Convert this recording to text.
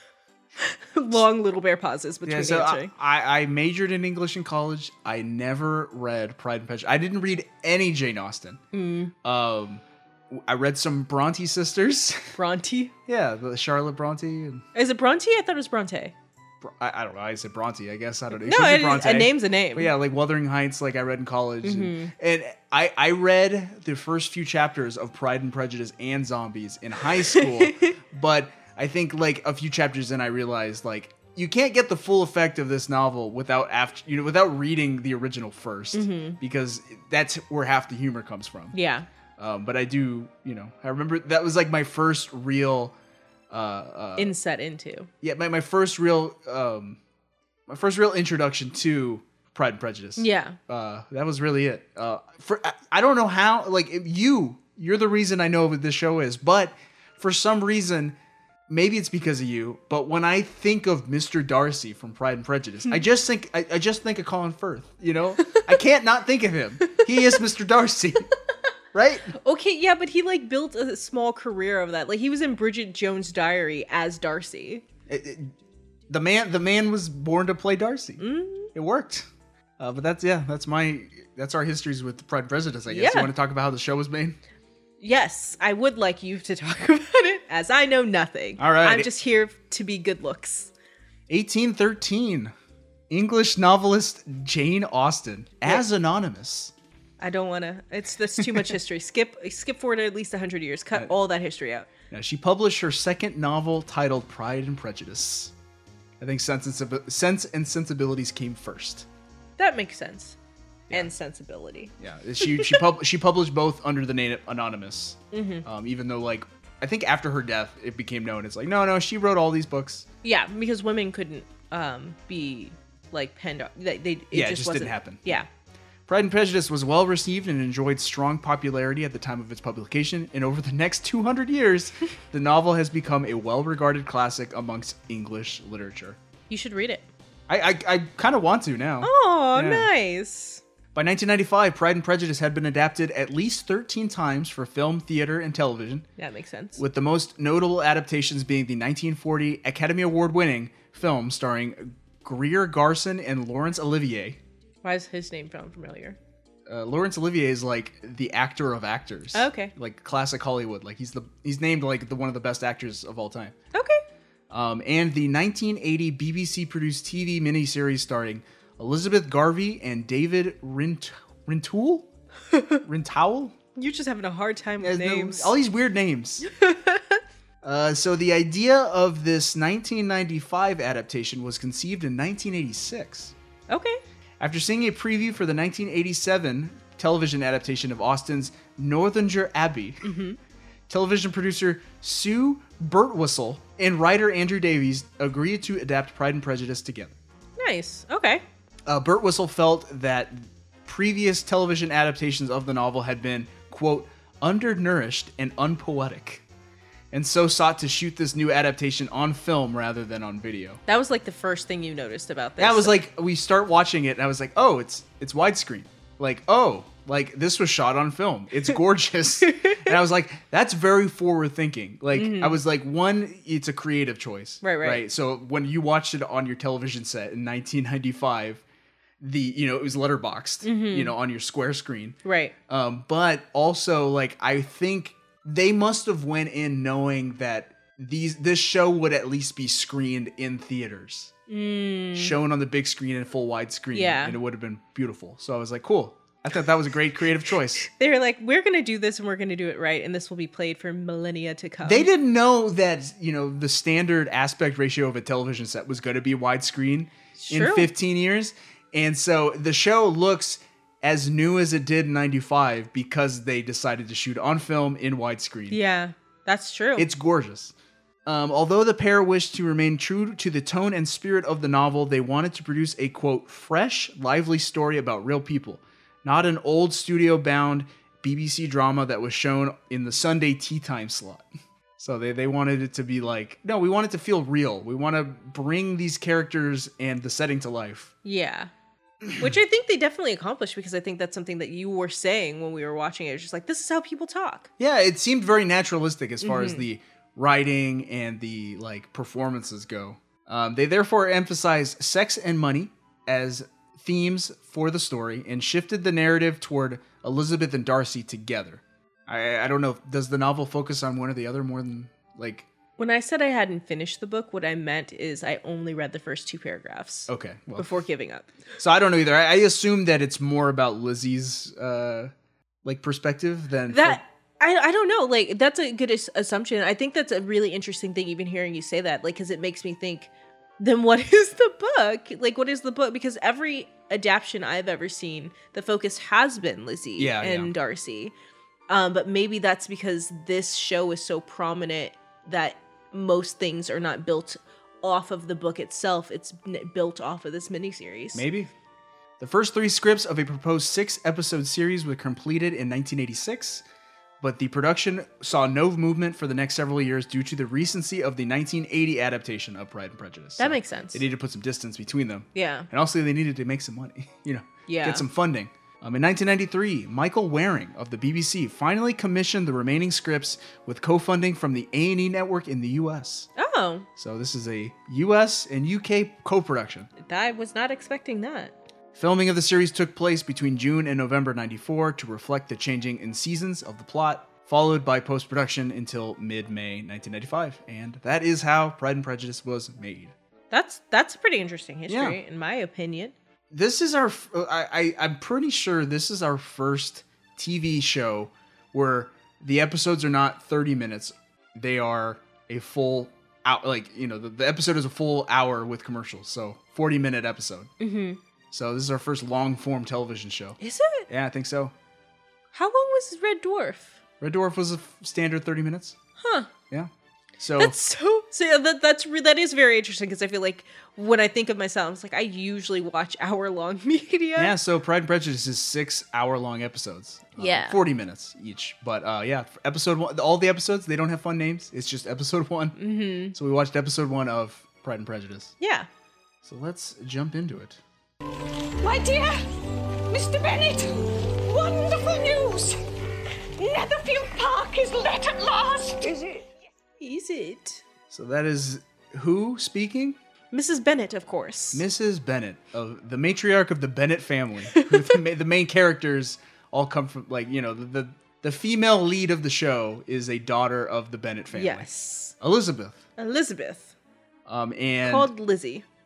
Long little bear pauses between Yeah, so uh, I, answering. I, I majored in English in college. I never read Pride and Prejudice. I didn't read any Jane Austen. Hmm. Um, w- I read some Bronte sisters. Bronte? yeah, the Charlotte Bronte. And Is it Bronte? I thought it was Bronte. Br- I, I don't know. I said Bronte. I guess I don't know. It No, should be it is- Bronte. a name's a name. Mm-hmm. But yeah, like Wuthering Heights, like I read in college, and, and I I read the first few chapters of Pride and Prejudice and Zombies in high school, but I think like a few chapters in, I realized like you can't get the full effect of this novel without after you know without reading the original 1st because that's where half the humor comes from. Mm-hmm. Yeah. Um, but I do, you know, I remember that was like my first real. Uh, uh, In set into. yeah, my, my first real um my first real introduction to Pride and Prejudice. Yeah. Uh that was really it. Uh for I, I don't know how like if you you're the reason I know what this show is, but for some reason maybe it's because of you, but when I think of Mr. Darcy from Pride and Prejudice, I just think I, I just think of Colin Firth, you know? I can't not think of him. He is Mr. Darcy. right? Okay, yeah, but he like built a small career of that. Like he was in Bridget Jones' Diary as Darcy. The man the man was born to play Darcy. it worked. Uh, but that's yeah, that's my that's our histories with Pride and Prejudice. I guess Yeah. you want to talk about how the show was made. Yes, I would like you to talk about it, as I know nothing. All right. I'm just here to be good looks. 1813, English novelist Jane Austen as anonymous. I don't want to. It's that's too much history. Skip skip forward at least 100 years. Cut all that history out. Now she published her second novel titled Pride and Prejudice. I think Sense and, Sensibi- Sense and Sensibilities came first. That makes sense. And sensibility. Yeah, she she pub- she published both under the name anonymous. Mhm. Um, even though like I think after her death it became known. It's like no no she wrote all these books. Yeah, because women couldn't um be like penned. They, they it Yeah, it just, just didn't wasn't, happen. Yeah. Pride and Prejudice was well received and enjoyed strong popularity at the time of its publication, and over the next 200 years, the novel has become a well regarded classic amongst English literature. You should read it. I, I, I kind of want to now. Oh, Yeah. nice. By 1995, Pride and Prejudice had been adapted at least 13 times for film, theater, and television, That makes sense. with the most notable adaptations being the 1940 Academy Award winning film starring Greer Garson and Laurence Olivier. Why does his name sound familiar? uh, Laurence Olivier is like the actor of actors. Oh, okay. Like classic Hollywood. Like he's the he's named like the one of the best actors of all time. Okay. Um, and the 1980 BBC produced TV miniseries starring Elizabeth Garvey and David Rint- Rintoul. Rintoul. You're just having a hard time with There's no- names. all these weird names. Uh, so the idea of this 1995 adaptation was conceived in 1986. okay. After seeing a preview for the 1987 television adaptation of Austin's Northanger Abbey, television producer Sue Burtwistle and writer Andrew Davies agreed to adapt Pride and Prejudice together. Nice. Okay. Uh, Burtwistle felt that previous television adaptations of the novel had been, quote, undernourished and unpoetic, and so sought to shoot this new adaptation on film rather than on video. That was like the first thing you noticed about this. That was like we start watching it, and I was like, oh, it's it's widescreen. Like, oh, like this was shot on film. It's gorgeous. and I was like, that's very forward thinking. Like, I was like, one, it's a creative choice, Mm-hmm. Right, right. So when you watched it on your television set in 1995, the you know it was letterboxed, Mm-hmm. you know, on your square screen. right. Um, but also, like, I think they must have went in knowing that these this show would at least be screened in theaters Mm. shown on the big screen in full widescreen. Yeah. And it would have been beautiful. So I was like, cool. I thought that was a great creative choice. They were like, we're going to do this and we're going to do it right, and this will be played for millennia to come. They didn't know that, you know, the standard aspect ratio of a television set was going to be widescreen in Sure. 15 years. And so the show looks as new as it did in 95 because they decided to shoot on film in widescreen. Yeah, that's true. It's gorgeous. Um, although the pair wished to remain true to the tone and spirit of the novel, they wanted to produce a quote, fresh, lively story about real people, not an old studio bound BBC drama that was shown in the Sunday tea time slot. So they, they wanted it to be like, no, we want it to feel real. We want to bring these characters and the setting to life. yeah. Which I think they definitely accomplished because I think that's something that you were saying when we were watching it. It's just like, this is how people talk. Yeah, it seemed very naturalistic as far as Mm-hmm. the writing and the like performances go. Um, they therefore emphasized sex and money as themes for the story and shifted the narrative toward Elizabeth and Darcy together. I, I don't know. Does the novel focus on one or the other more than like? When I said I hadn't finished the book, what I meant is I only read the first two paragraphs Okay, well, before giving up. so I don't know either. I, I assume that it's more about Lizzie's uh, like perspective than That. I, I don't know like that's a good as- assumption i think that's a really interesting thing even hearing you say that like because it makes me think then what is the book like what is the book because every adaptation i've ever seen the focus has been lizzie Yeah, and yeah. darcy um, but maybe that's because this show is so prominent that most things are not built off of the book itself it's n- built off of this miniseries Maybe. The first three scripts of a proposed six episode series were completed in 1986, but the production saw no movement for the next several years due to the recency of the 1980 adaptation of Pride and Prejudice. that makes sense They needed to put some distance between them. yeah And also, they needed to make some money, you know, Yeah. get some funding. Um, in 1993, Michael Waring of the BBC finally commissioned the remaining scripts with co-funding from the A&E network E in the U.S. Oh, So this is a US and UK co-production. I was not expecting that. Filming of the series took place between June and November 94 to reflect the changing in seasons of the plot, followed by post production until mid May 1995. And that is how Pride and Prejudice was made. That's that's a pretty interesting history, Yeah. in my opinion. This is our, f- I, I, I'm pretty sure this is our first TV show where the episodes are not 30 minutes, they are a full out like you know the, the episode is a full hour with commercials so 40 minute episode Mm-hmm. so this is our first long form television show Is it? yeah i think so How long was Red Dwarf? Red Dwarf was a f- standard 30 minutes. Huh. Yeah. So That's so so. Yeah, that that's re- that is very interesting because I feel like when I think of myself, it's like I usually watch hour long media. yeah, so Pride and Prejudice is six hour long episodes. Uh, Yeah. 40 minutes each. But uh, yeah, f- episode one, all the episodes, they don't have fun names. It's just episode one. Mm-hmm. So we watched episode one of Pride and Prejudice. Yeah. So let's jump into it. My dear, Mr. Bennett, wonderful news! Netherfield Park is let at last! Is it? Is it? So that is who speaking? Mrs. Bennett, of course. Mrs. Bennett, of the matriarch of the Bennett family. Who the, ma- the main characters all come from, like, you know, the, the, the female lead of the show is a daughter of the Bennett family. Yes. Elizabeth. Elizabeth Um, and called Lizzie.